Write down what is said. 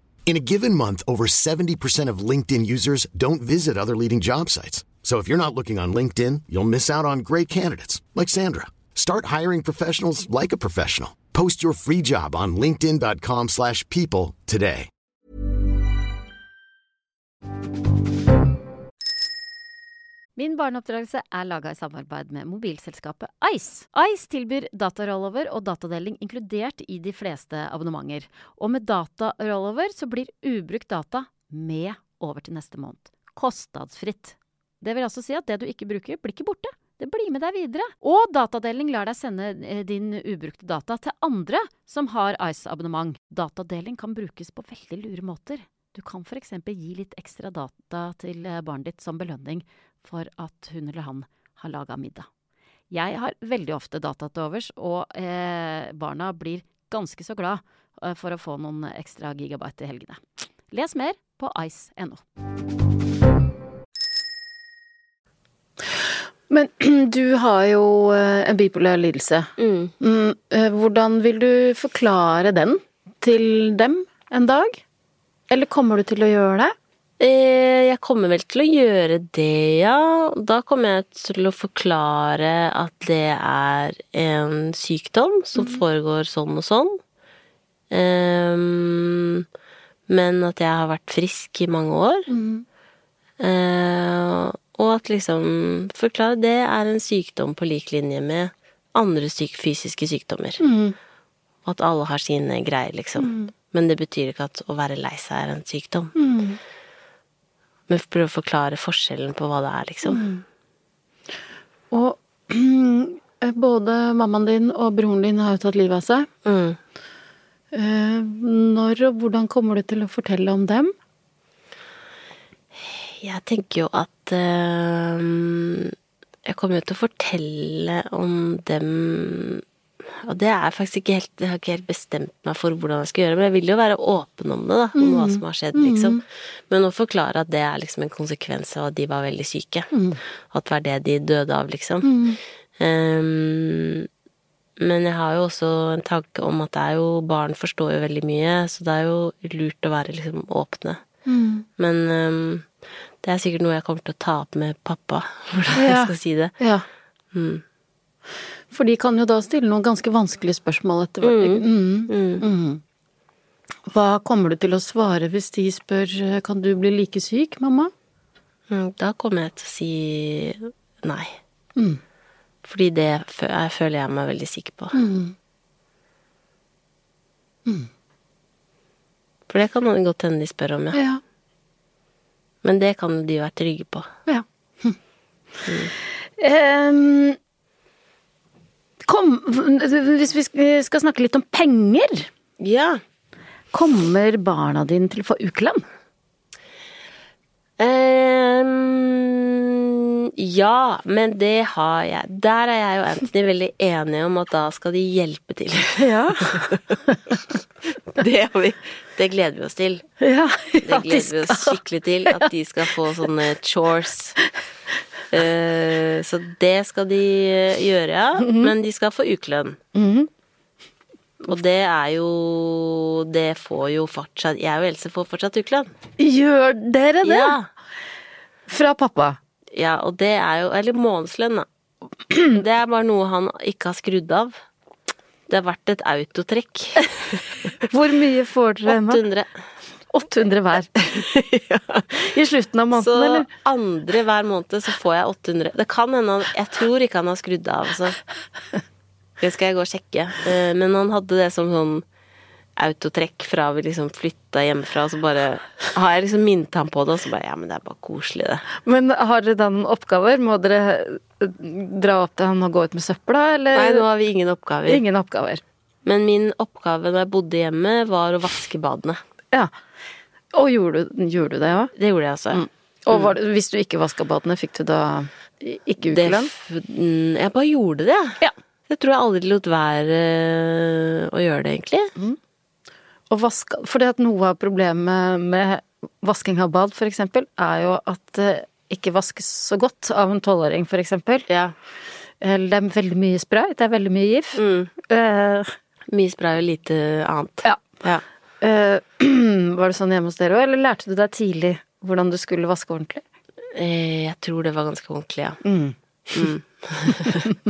In a given month, over 70% of LinkedIn users don't visit other leading job sites. So if you're not looking on LinkedIn, you'll miss out on great candidates like Sandra. Start hiring professionals like a professional. Post your free job on linkedin.com/people slash people today. Min barneoppdragelse er laga i samarbeid med mobilselskapet Ice. Ice tilbyr datarollover og datadeling inkludert i de fleste abonnementer. Og med datarollover så blir ubrukt data med over til neste måned. Kostnadsfritt. Det vil altså si at det du ikke bruker, blir ikke borte. Det blir med deg videre. Og datadeling lar deg sende eh, din ubrukte data til andre som har Ice-abonnement. Datadeling kan brukes på veldig lure måter. Du kan f.eks. gi litt ekstra data til eh, barnet ditt som belønning for at hun eller han har laga middag. Jeg har veldig ofte data til overs, og eh, barna blir ganske så glad eh, for å få noen ekstra gigabyte i helgene. Les mer på ice.no. Men du har jo eh, en bipolær lidelse. Mm. Mm, eh, hvordan vil du forklare den til dem en dag? Eller kommer du til å gjøre det? Eh, Jeg kommer vel til å gjøre det, ja. Da kommer jeg til å forklare at det er en sykdom som foregår sånn og sånn. Um, men at jeg har vært frisk i mange år. Eh, og at liksom Forklare det er en sykdom på lik linje med andre syk fysiske sykdommer. Og at alle har sine greier, liksom. Men det betyr ikke at å være lei seg er en sykdom. Men prøve å forklare forskjellen på hva det er, liksom. Og både mammaen din og broren din har jo tatt livet av seg. Mm. Eh, Når og hvordan kommer du til å fortelle om dem? Jeg tenker jo at øh, Jeg kommer jo til å fortelle om dem Og det er faktisk ikke helt Jeg har ikke helt bestemt meg for hvordan jeg skal gjøre men jeg vil jo være åpen om det, da. Om hva som har skjedd, liksom. Men å forklare at det er liksom en konsekvens av at de var veldig syke. At det var det de døde av, liksom. Ehm, men jeg har jo også en tanke om at det er jo Barn forstår jo veldig mye, så det er jo lurt å være liksom åpne. Men um, det er sikkert noe jeg kommer til å ta opp med pappa, hvordan jeg skal si det. Ja. Mm. For de kan jo da stille noen ganske vanskelige spørsmål etter hvert. Mm. Mm. Hva kommer du til å svare hvis de spør eh, kan du bli like syk, mamma? Mm, Da kommer jeg til å si nei. Mm. Fordi det jeg føler jeg meg veldig sikker på. For det kan godt hende de spør om, ja. Ja. Men det kan de være trygge på. ja. Em, kom, hvis vi skal snakke litt om penger, Ja. kommer barna dine til å få ukelønn? Um, ja, men det har jeg. Der er jeg og Anthony veldig enige om at da skal de hjelpe til. Ja. Det, vi, det gleder vi oss til. ja, Det ja de gleder vi oss skikkelig til. At de skal få sånne chores. Eh, så det skal de eh, gjøre, ja. Men de skal få ukelønn. Og det er jo Det får jo fortsatt Jeg og Else får fortsatt ukelønn. Gjør dere det? Ja. Fra pappa? ja, og det er jo Eller månedslønn, da. Det er bare noe han ikke har skrudd av. Det har vært et autotrekk. Hvor mye får dere ennå? 800. 800 hver. I slutten av Så måneden, Så andre hver måned så får jeg 800. Det kan hende han Jeg tror ikke han har skrudd av, altså. Det skal jeg gå og sjekke. Eh, Men han hadde det som sånn autotrekk fra vi liksom flytta hjemmefra, så bare har jeg liksom minnet ham på det, og så bare ja, men det er bare koselig, det. Men har dere da noen oppgaver? Må dere eh, dra opp til han og gå ut med søpla, eller? Nei, nå har vi ingen oppgaver. Ingen oppgaver. Men min oppgave da jeg bodde hjemme, var å vaske badene. Ja. Og gjorde, du- gjorde du det òg? Det gjorde jeg altså. Og var det, hvis du ikke vaska badene, fikk du da ikke ukelønn? mm, Jeg bare gjorde det, jeg. Ja. Jeg tror jeg aldri lot være øh, å gjøre det, egentlig. Og vaska For det at noe av problemet med vasking av bad, for eksempel, er jo at det ikke vaskes så godt av en tolvåring, for eksempel. Ja. Det er veldig mye spray, det er veldig mye gif. Mm. Uh, Mye spray og lite annet. ja. Ja. Eh, var det sånn hjemme hos dere òg, eller lærte du deg tidlig hvordan du skulle vaske ordentlig? Eh, Jeg tror det var ganske ordentlig, ja. Mm. Mm.